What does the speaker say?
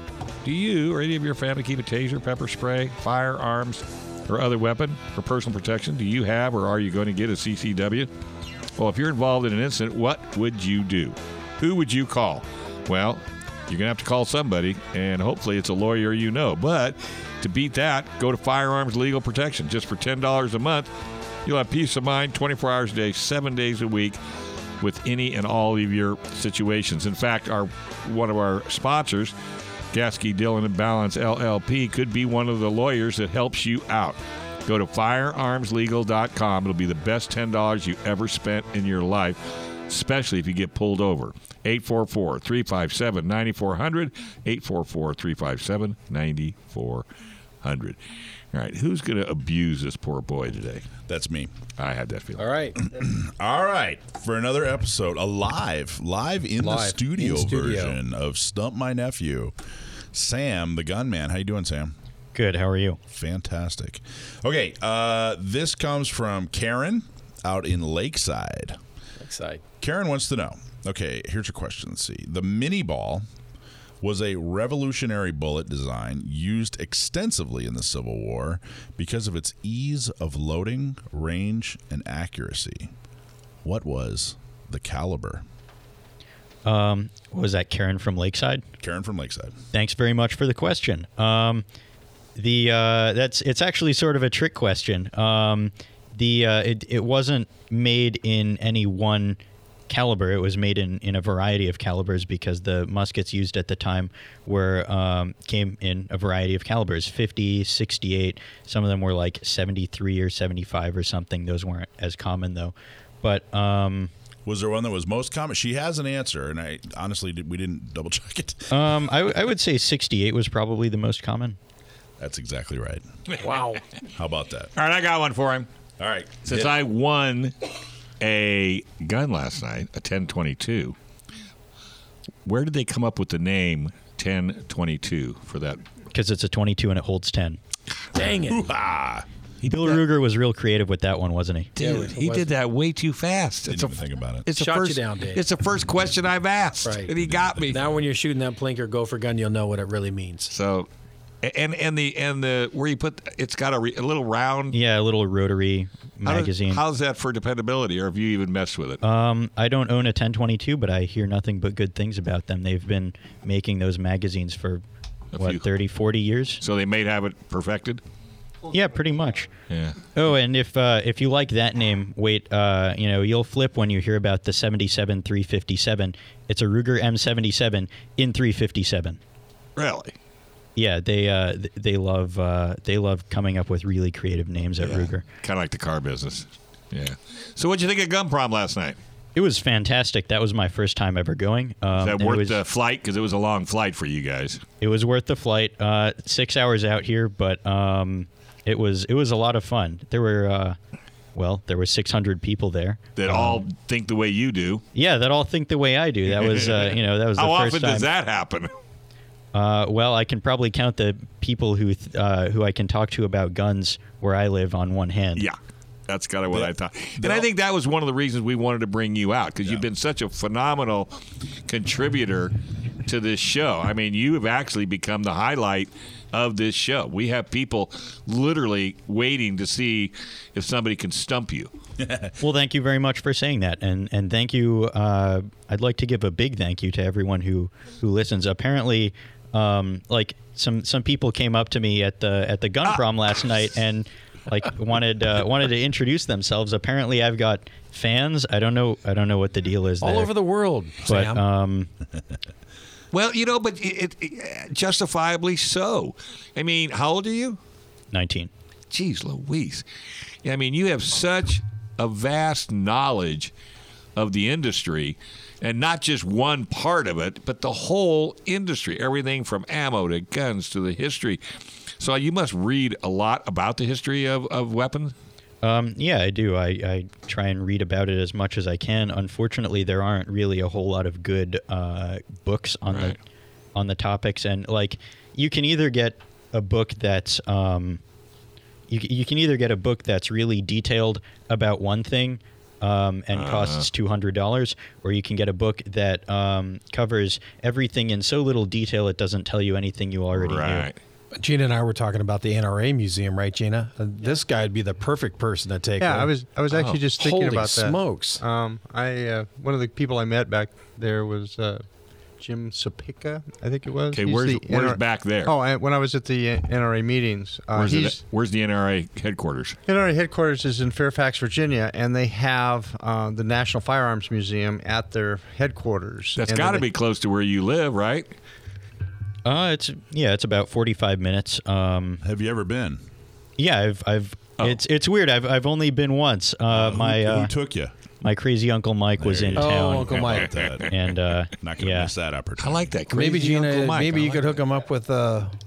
Do you or any of your family keep a taser, pepper spray, firearms, or other weapon for personal protection? Do you have or are you going to get a CCW? Well, if you're involved in an incident, what would you do? Who would you call? Well, you're going to have to call somebody, and hopefully it's a lawyer you know. But to beat that, go to Firearms Legal Protection. Just for $10 a month, you'll have peace of mind 24 hours a day, seven days a week with any and all of your situations. In fact, our one of our sponsors, Gasky Dillon and Balance LLP, could be one of the lawyers that helps you out. Go to firearmslegal.com. It'll be the best $10 you ever spent in your life, especially if you get pulled over. 844 357 9400. 844 357 9400. All right, who's going to abuse this poor boy today? That's me. I had that feeling. All right. All right, for another episode, a live, live in the Live, in studio, studio. version of Stump My Nephew, Sam the Gunman. How you doing, Sam? Good. How are you? Fantastic. Okay, uh, this comes from Karen out in Lakeside. Excited. Karen wants to know. Okay, here's your question. Let's see. The mini ball was a revolutionary bullet design used extensively in the Civil War because of its ease of loading, range, and accuracy. What was the caliber? Um, was that Karen from Lakeside? Karen from Lakeside. Thanks very much for the question. Um, the uh, that's it's actually sort of a trick question. Um, the uh, it, it wasn't made in any one caliber. It was made in, in a variety of calibers because the muskets used at the time were um, came in a variety of calibers 50 68 some of them were like 73 or 75 or something those weren't as common though but um, Was there one that was most common? She has an answer, and I honestly did, we didn't double check it. um, I, I would say 68 was probably the most common That's exactly right. Wow. How about that? All right, I got one for him. All right. Since I won a gun last night, a 1022, where did they come up with the name 1022 for that? because it's a 22 and it holds 10 Dang it. Ah, He Bill Ruger was real creative with that one, wasn't he? Dude, he did that way too fast. Didn't It's a, even think about it. it's the Shot you first, down, Dave. It's the first question I've asked, Right. and he got me. Now, when you're shooting that blinker gopher gun, you'll know what it really means. So, and and the and the where you put it's got a, re, a little round Yeah, a little rotary how does- magazine. how's that for dependability, or have you even messed with it? um, I don't own a 1022, but I hear nothing but good things about them. They've been making those magazines for what few. 30, 40 years. so they may have it perfected. Yeah, pretty much. Yeah. Oh, and if uh, if you like that name, wait, uh, you know you'll flip when you hear about the 77 357. It's a Ruger M77 in 357. Really? Yeah, they uh, th- they love uh, they love coming up with really creative names at Ruger. Kind of like the car business. Yeah. So what'd you think of gun prom last night? It was fantastic. That was my first time ever going. Um, That and worth it was, the flight because it was a long flight for you guys. It was worth the flight. Uh, six hours out here, but um, it was it was a lot of fun. There were uh, well, there were 600 people there. That all think the way you do. Yeah, that all think the way I do. That was uh, you know that was the How first often time. does that happen? Uh, well, I can probably count the people who th- uh, who I can talk to about guns where I live on one hand. Yeah. That's kind of what I thought. And they I all- think that was one of the reasons we wanted to bring you out because you've been such a phenomenal contributor to this show. I mean, you have actually become the highlight of this show. We have people literally waiting to see if somebody can stump you. Well, thank you very much for saying that, and and thank you. Uh, I'd like to give a big thank you to everyone who who listens. Apparently, um, like some some people came up to me at the at the Ah. gun prom last night and like wanted uh, wanted to introduce themselves. Apparently, I've got fans. I don't know. I don't know what the deal is. All there. over the world, But Sam. um, Well, you know, but it, it, justifiably so. I mean, how old are you? nineteen. Jeez Louise. I mean, you have such a vast knowledge of the industry and not just one part of it, but the whole industry, everything from ammo to guns to the history. So you must read a lot about the history of, of weapons. Um, yeah, I do. I, I try and read about it as much as I can. Unfortunately, there aren't really a whole lot of good uh, books on Right. the on the topics, and like you can either get a book that's um, you, you can either get a book that's really detailed about one thing um, and costs two hundred dollars, or you can get a book that um, covers everything in so little detail it doesn't tell you anything you already knew. Gina and I were talking about the NRA museum, right, Gina? Uh, This guy would be the perfect person to take. Yeah, one. I was I was actually Oh, just thinking holy about that. smokes. Um, I uh, one of the people I met back there was uh, Jim Sapika, I think it was. Okay, He's where's- the where's back there? Oh, I, when I was at the uh, NRA meetings, uh, Where's, he's the, where's the NRA headquarters? NRA headquarters is in Fairfax, Virginia, and they have uh, the National Firearms Museum at their headquarters. That's And got to they- be close to where you live, right? Uh, it's yeah, it's about forty five minutes. Um, Have you ever been? Yeah, I've, I've it's it's weird. I've, I've only been once. Uh, my who, uh, who took you? my crazy uncle Mike was in you go. town, Oh, Uncle Mike. That- and uh, Not gonna yeah, miss that I opportunity. like that. Crazy Maybe Gina. Uncle Mike. Maybe I you like could hook him up with. Uh,